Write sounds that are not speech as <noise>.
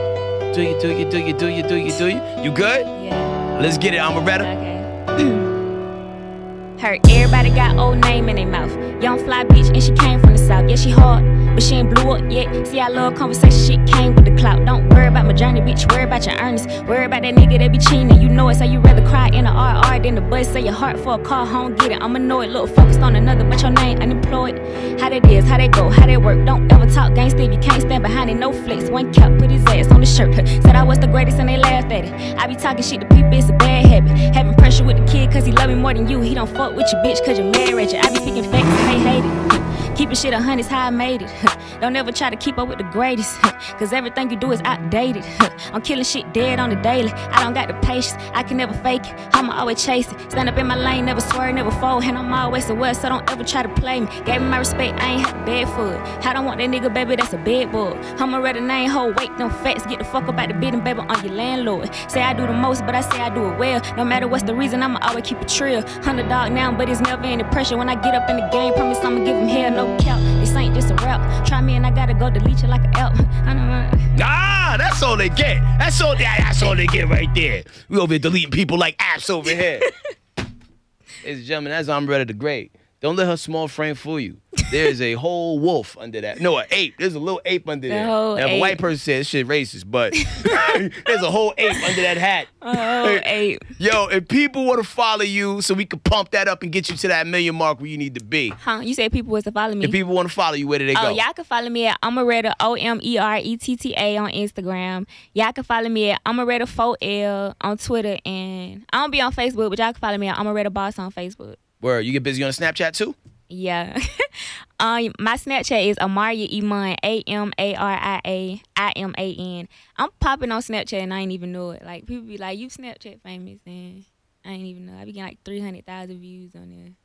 Do you, do you, do you, do you, do you, do you? You good? Yeah. Let's get it, Omeretta. Okay. <clears throat> Heard everybody got old name in their mouth. Young fly bitch, and she came from the south. Yeah, she hard, but she ain't blew up yet. See, I love conversation. Shit came with the clout. Don't worry about my journey, bitch. Worry about your earnings. Worry about that nigga that be cheating. You know it, so you rather cry in a RR than the bus. Say your heart for a car, home get it. Know it. Look focused on another, but your name unemployed. How that is, how that go, how that work. Don't ever talk gangsta if you can't stand behind it. No flex. One cap, put his ass on the shirt. <laughs> Said I was the greatest and they laughed at it. I be talking shit to people, it's a bad habit. Having pressure with the kid cause he love me more than you. He don't fuck with your bitch cause you're mad at you. I be picking facts they hate it. Keeping shit a hundred's how I made it. <laughs> Don't ever try to keep up with the greatest. <laughs> Cause everything you do is outdated. <laughs> I'm killing shit dead on the daily. I don't got the patience, I can never fake it. I'ma always chase it. Stand up in my lane, never swerve, never fold. And I'm always aware, so don't ever try to play me. Gave me my respect, I ain't had beg for. I don't want that nigga, baby, that's a bed bug. I'ma read a name, hold weight, no facts. Get the fuck up out the bidding, baby, on your landlord. Say I do the most, but I say I do it well. No matter what's the reason, I'ma always keep it trill. Underdog now, but it's never any pressure. When I get up in the game, promise I'ma give him hell, no cap. This ain't just a rap. Try me and I gotta go delete you like an elk. <laughs> I know. Ah, that's all they get. That's all. That's all they get right there. We over here deleting people like apps over here. <laughs> Ladies and gentlemen, that's Omeretta the Great. Don't let her small frame fool you. There's a whole wolf under that. No, an ape. There's a little ape under there. now, if a white person says shit racist, but <laughs> there's a whole ape under that hat. Oh, eight. Yo, if people want to follow you so we can pump that up and get you to that million mark where you need to be. Huh? You said people was to follow me. If people want to follow you, where do they Oh, go? Oh, y'all can follow me at Omeretta O M E R E T T A on Instagram. Y'all can follow me at Omeretta 4L on Twitter, and I don't be on Facebook, but y'all can follow me at Omeretta Boss on Facebook. Where you get busy on Snapchat too? Yeah. <laughs> um, my Snapchat is Amaria Iman A M A R I A I M A N. I'm popping on Snapchat and I ain't even know it. Like people be like, "You Snapchat famous," and I ain't even know. I be getting like three hundred thousand views on there.